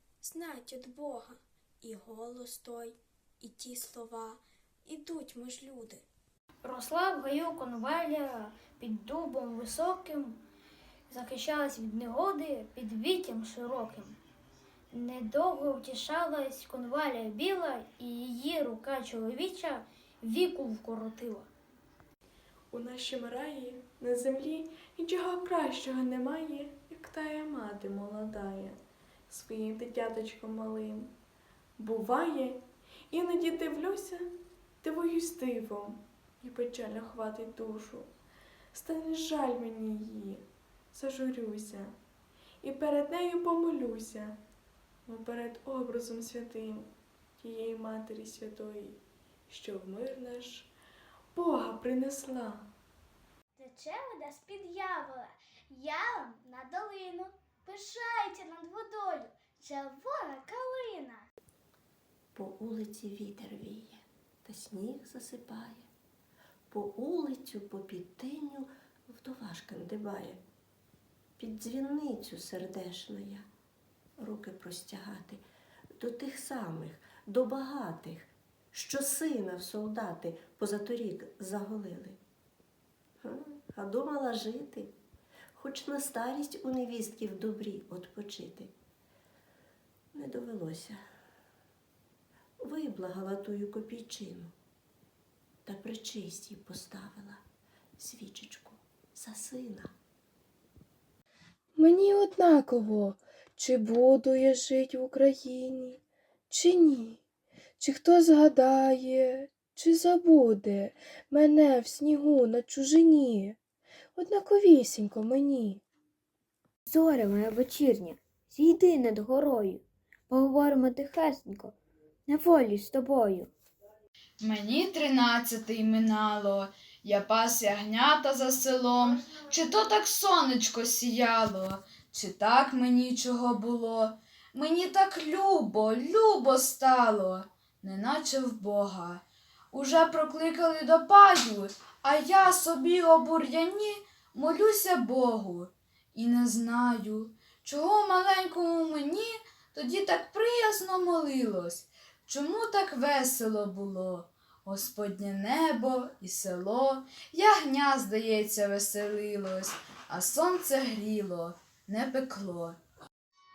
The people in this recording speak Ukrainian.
Знать від Бога і голос той, і ті слова, ідуть ми ж люди. Росла в гаю конвалія під дубом високим, захищалась від негоди під віттям широким. Недовго втішалась конвалія біла, і її рука чоловіча віку вкоротила. У нашім раї на землі нічого кращого немає, як тая мати молодая, своїм дитяточком малим. Буває, іноді дивлюся, дивуюсь дивом, і печально хватить душу. Стане жаль мені її, зажурюся, і перед нею помолюся, мов перед образом святим тієї Матері Святої, що в мир наш Бога принесла. Тече вода з-під явора, ялом на долину, пишається над водою червона калина. По улиці вітер віє, та сніг засипає. По улицю, по підтиню вдова шкандибає. Під дзвіницю сердешная руки простягати до тих самих, до багатих, що сина в солдати позаторік заголили. А думала жити, хоч на старість у невістки в добрі отпочити. Не довелося виблагала тую копійчину та при чистій поставила свічечку за сина. Мені однаково, чи буду я жить в Україні, чи ні, чи хто згадає, чи забуде мене в снігу на чужині. Однаковісінько мені. Зоря моя вечірня, зійди над горою, поговоримо тихесенько, на волі з тобою. Мені тринадцятий минало, я пас ягнята за селом, чи то так сонечко сіяло, чи так мені чого було. Мені так любо, любо стало, неначе в Бога. Уже прокликали до паю, а я собі о бур'яні молюся Богу. І не знаю, чого маленькому мені тоді так приязно молилось. Чому так весело було? Господнє небо і село, ягня, здається, веселилось, а сонце гріло, не пекло.